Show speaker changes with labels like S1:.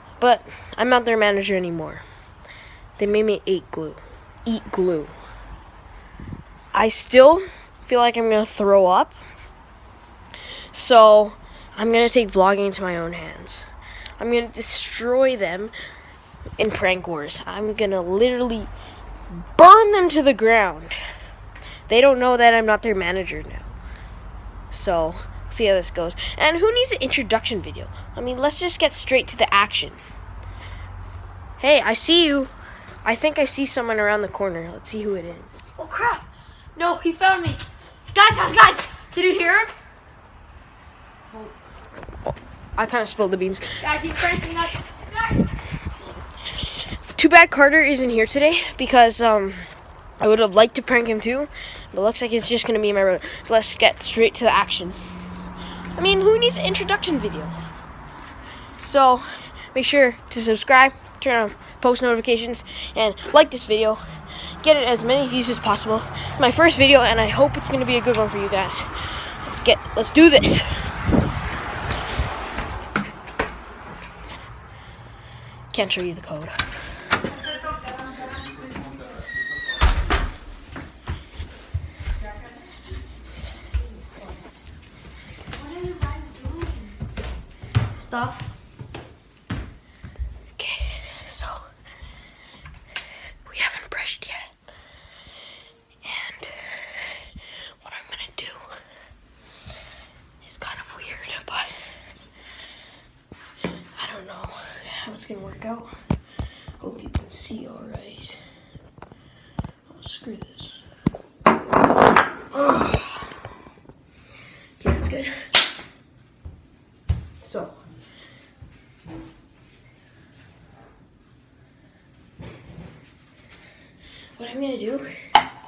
S1: But I'm not their manager anymore. They made me eat glue. Eat glue. I still feel like I'm gonna throw up. So I'm gonna take vlogging into my own hands. I'm gonna destroy them in prank wars. I'm gonna literally burn them to the ground. They don't know that I'm not their manager now. So, see how this goes. And who needs an introduction video? I mean, let's just get straight to the action. Hey, I see you. I think I see someone around the corner. Let's see who it is.
S2: Oh crap! No, he found me. Guys, guys, guys! Did you hear him?
S1: Oh, I kind of spilled the beans.
S2: Guys, he's. Guys!
S1: Too bad Carter isn't here today because um I would have liked to prank him too, but looks like it's just gonna be my brother. So let's get straight to the action. I mean, who needs an introduction video? So make sure to subscribe, turn on post notifications, and like this video. Get it as many views as possible. It's my first video, and I hope it's gonna be a good one for you guys. Let's get, let's do this. Can't show you the code. Stuff. Okay, so we haven't brushed yet. And what I'm gonna do is kind of weird, but I don't know how it's gonna work out. Hope you can see alright. Oh, screw this. Ugh. Okay, that's good. So, what I'm gonna do